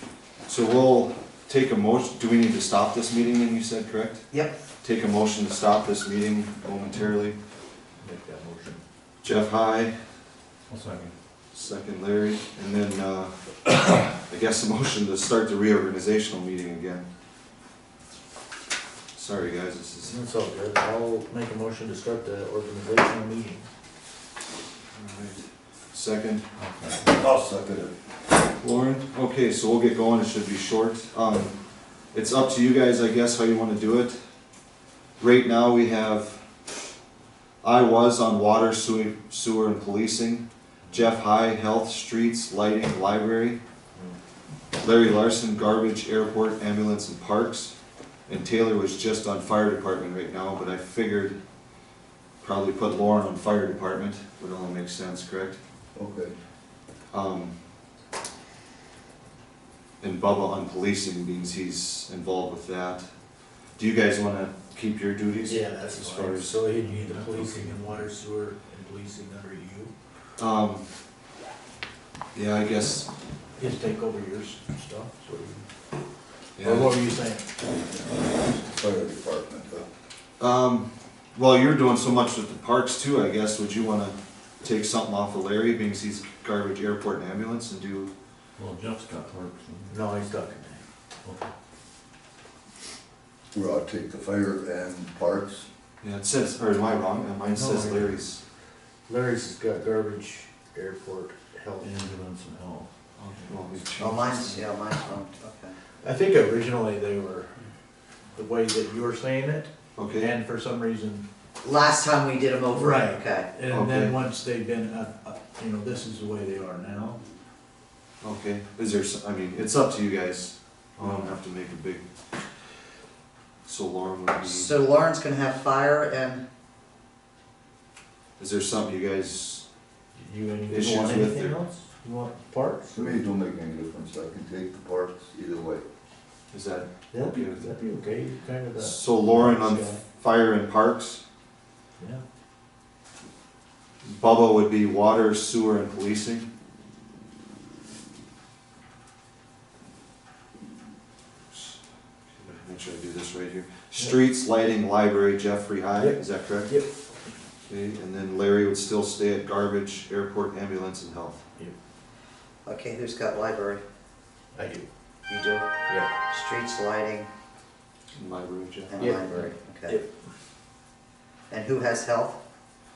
So we'll take a motion, do we need to stop this meeting then, you said, correct? Yep, Take a motion to stop this meeting momentarily. Make that motion. Jeff High, I'll second. second Larry, and then, uh, I guess a motion to start the reorganizational meeting again. Sorry, guys, this is, That's all good. I'll make a motion to start the organizational meeting. all right. second. I'll second it. Lauren, okay, so we'll get going, it should be short. Um, it's up to you guys, I guess, how you wanna do it. Right now, we have, I was on water, sewer, sewer and policing. Jeff High, health, streets, lighting, library. Larry Larson, garbage, airport, ambulance and parks. And Taylor was just on fire department right now, but I figured probably put Lauren on fire department, would only make sense, correct? Okay. Um, and Bubba on policing means he's involved with that. Do you guys wanna keep your duties? Yeah, that's As far fine. as- So you'd need the policing and water sewer and policing under you. Um, yeah, I guess, Just take over your s- stuff, so you, or yeah. what were you saying? Fire department, uh, huh? Um, well, you're doing so much with the parks too, I guess, would you wanna take something off of Larry, being he's garbage, airport and ambulance and do? Well, Jeff's got parks. and- No, he's talking to Okay. Where I'll take the fire and parks. Yeah, it says, or am I wrong? Uh, Mine says No, I- Larry's. me. Larry's has got garbage, airport, health. Ambulance and health. Well, we've changed. oh, mine's, yeah, mine's wrong, okay. I think originally they were, the way that you were saying it, Okay, and for some reason. Last time we did them over, Right. okay. And Okay. then once they've been, uh, uh, you know, this is the way they are now. okay. Is there, s- I mean, it's up to you guys. I don't have to make a big. So Lauren would be. So Lauren's gonna have fire and, Is there something you guys, You any- you Issues want with anything their- else? You want parts? To me, it don't make any difference. I can take the parks either way. is that, That'd be, Okay with that'd be okay, you kind of, uh, so Lauren on Yeah. fire and parks, yeah. Bubba would be water, sewer and policing? Make sure I do this right here. Streets, lighting, library, Jeffrey High, Yep. is that correct? Yep. Okay, and then Larry would still stay at garbage, airport, ambulance and health. okay, who's got library? I do. You do? Yeah. Streets, lighting, And Library, Jeff. and Yep. library, okay. Yep. And who has health?